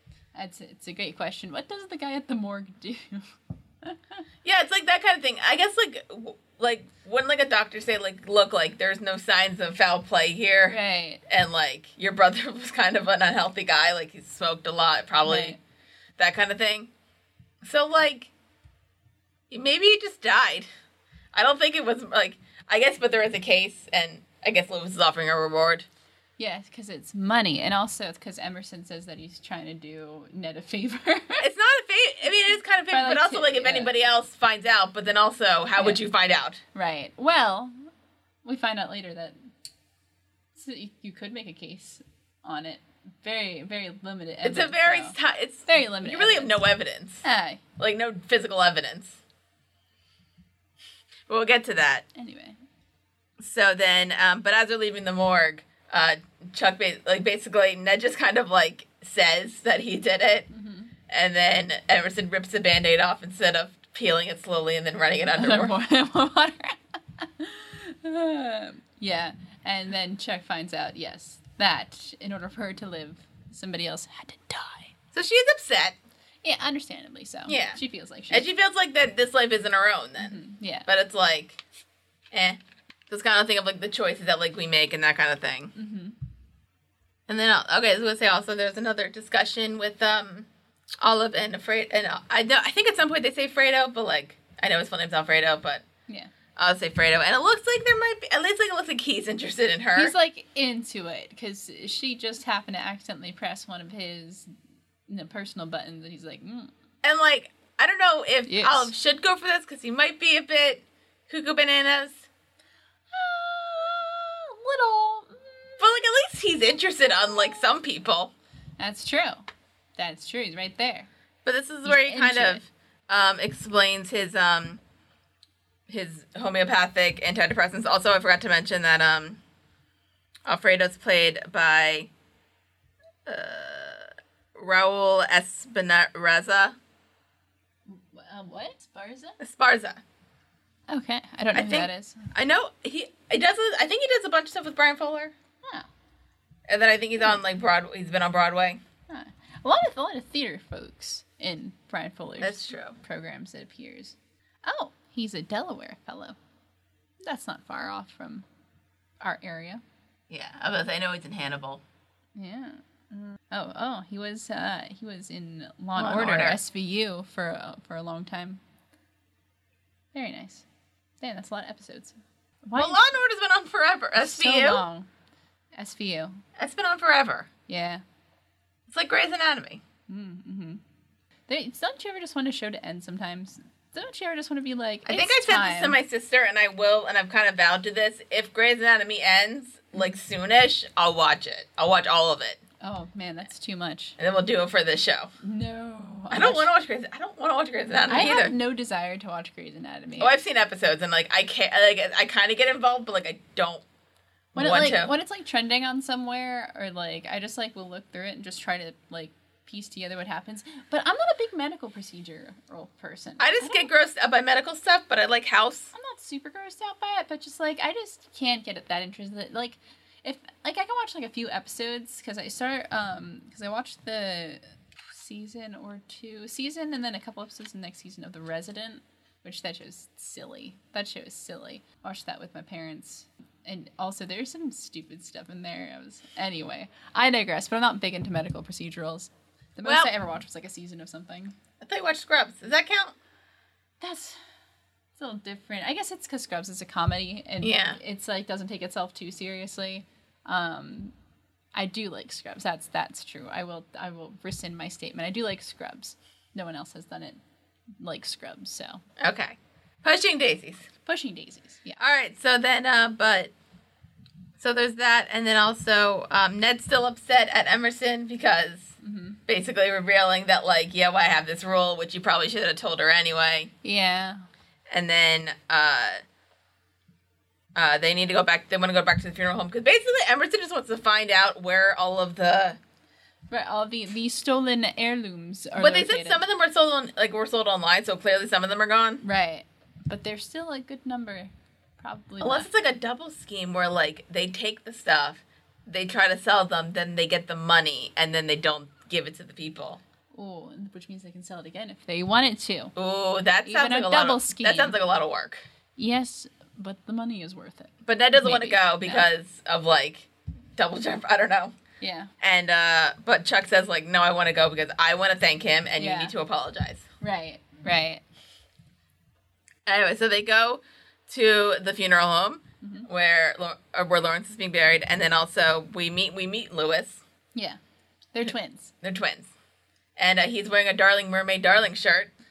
That's it's a great question. What does the guy at the morgue do? Yeah, it's like that kind of thing. I guess like w- like wouldn't like a doctor say like look like there's no signs of foul play here, right. and like your brother was kind of an unhealthy guy, like he smoked a lot, probably Right. that kind of thing. So like maybe he just died. I don't think it was like I guess, but there is a case, and I guess Lewis is offering a reward. Yeah, because it's money, and also because Emerson says that he's trying to do Ned a favor. It's not a favor. I mean, it is kind of a favor, But, but like, also like if yeah. anybody else finds out, but then also how would Yeah. you find out? right. Well, we find out later that so you, you could make a case on it. Very, very limited. It's Evidence, a very though. sti- it's very limited. you really have no evidence, Aye. like no physical evidence. But we'll get to that. Anyway, So then, um, but as they're leaving the morgue, uh, Chuck ba- like basically Ned just kind of like says that he did it, Mm-hmm. and then Emerson rips the band-aid off instead of peeling it slowly and then running it under. water. underwater. Um, yeah, and then Chuck finds out yes that in order for her to live, somebody else had to die. so she's upset, Yeah, understandably so. Yeah. she feels like she. Mm, and she feels like that this life isn't her own. Then. yeah. But it's like, eh. So it's kind of thing of like the choices that like we make and that kind of thing. Mm-hmm. And then I'll- okay, I was gonna say also there's another discussion with um Olive and Fredo, and uh, I know I think at some point they say Fredo, but like I know his full name's Alfredo, but yeah. I'll say Fredo. And it looks like there might be at least like it looks like he's interested in her. He's like into it because she just happened to accidentally press one of his you know, personal buttons, and he's like, mm. and like I don't know if Yes. Olive should go for this because he might be a bit cuckoo bananas, "Ah, little. mm." but like at least he's interested, unlike some people. That's true. That's true. He's right there. But this is where he He's kind into of um, explains his um, his homeopathic antidepressants. Also, I forgot to mention that um, Alfredo's played by uh, Raul Espinosa Uh, what? Barza? Esparza. Okay, I don't know I who think- that is. I know he he does. I think he does a bunch of stuff with Brian Fuller, Oh. and then I think he's on like Broadway. He's been on Broadway. Huh. A lot of a lot of theater folks in Brian Fuller's That's true. programs. It appears. Oh, he's a Delaware fellow. That's not far off from our area. Yeah, I was. I know he's in Hannibal. Yeah. Oh, oh, he was uh, he was in Law and Law and Order, Order. SVU for uh, for a long time. Very nice. Damn, that's a lot of episodes. Why Well, Law and Order's been on forever. so SVU, long? SVU. it's been on forever. Yeah. Mm, mm-hmm. It's like Grey's Anatomy. They, don't you ever just want a show to end sometimes? Don't you ever just want to be like? I think I "It's said time. this to my sister, and I will, and I've kind of vowed to this. If Grey's Anatomy ends like soonish, I'll watch it. I'll watch all of it, Oh man, that's too much. and then we'll do it for this show. No, I don't want to watch Grey's. I don't want to watch Grey's Anatomy I either. have no desire to watch Grey's Anatomy. Oh, I've seen episodes, and like I can't. Like I kind of get involved, but like I don't when it, want like to. when it's like trending on somewhere or like I just like will look through it and just try to like piece together what happens. But I'm not a big medical procedural person. I just don't- get grossed out by medical stuff, but I like House. I'm not super grossed out by it, but just like I just can't get it that interested. Like if like I can watch like a few episodes because I start um because I watched the season or two season and then a couple episodes in the next season of The Resident, which that show's silly. That show is silly. Watched that with my parents. And also, there's some stupid stuff in there. I was anyway. I digress, but I'm not big into medical procedurals. The most Well- I ever watched was like a season of something. I thought you watched Scrubs. Does that count? That's it's a little different. I guess it's because Scrubs is a comedy and Yeah. it's like doesn't take itself too seriously. Um, I do like Scrubs. That's that's true. I will I will rescind my statement. I do like Scrubs. No one else has done it like Scrubs. So Okay. Pushing Daisies. pushing daisies. Yeah. All right. So then, uh, but so there's that, and then also um, Ned's still upset at Emerson because Mm-hmm. basically revealing that like, yeah, well, I have this rule, which you probably should have told her anyway. Yeah. and then uh, uh, they need to go back. They want to go back to the funeral home because basically Emerson just wants to find out where all of the. But all the the stolen heirlooms are. But they located. said some of them were sold on, like were sold online, so clearly some of them are gone. Right. But there's still a good number, probably. Unless left. it's like a double scheme where like they take the stuff, they try to sell them, then they get the money, and then they don't give it to the people. Ooh, which means they can sell it again if they wanted to. Ooh, that Even sounds a like a double lot of, scheme. That sounds like a lot of work. Yes, but the money is worth it. But Ned doesn't want to Maybe. go No. because of like double jump. I don't know. Yeah. And uh but Chuck says like no I want to go because I want to thank him and Yeah. you need to apologize. Right. Right. Anyway, so they go to the funeral home Mm-hmm. where Lau- uh, where Lawrence is being buried and then also we meet we meet Lewis. Yeah. They're twins. They're twins. And uh, he's wearing a Darling Mermaid Darling shirt.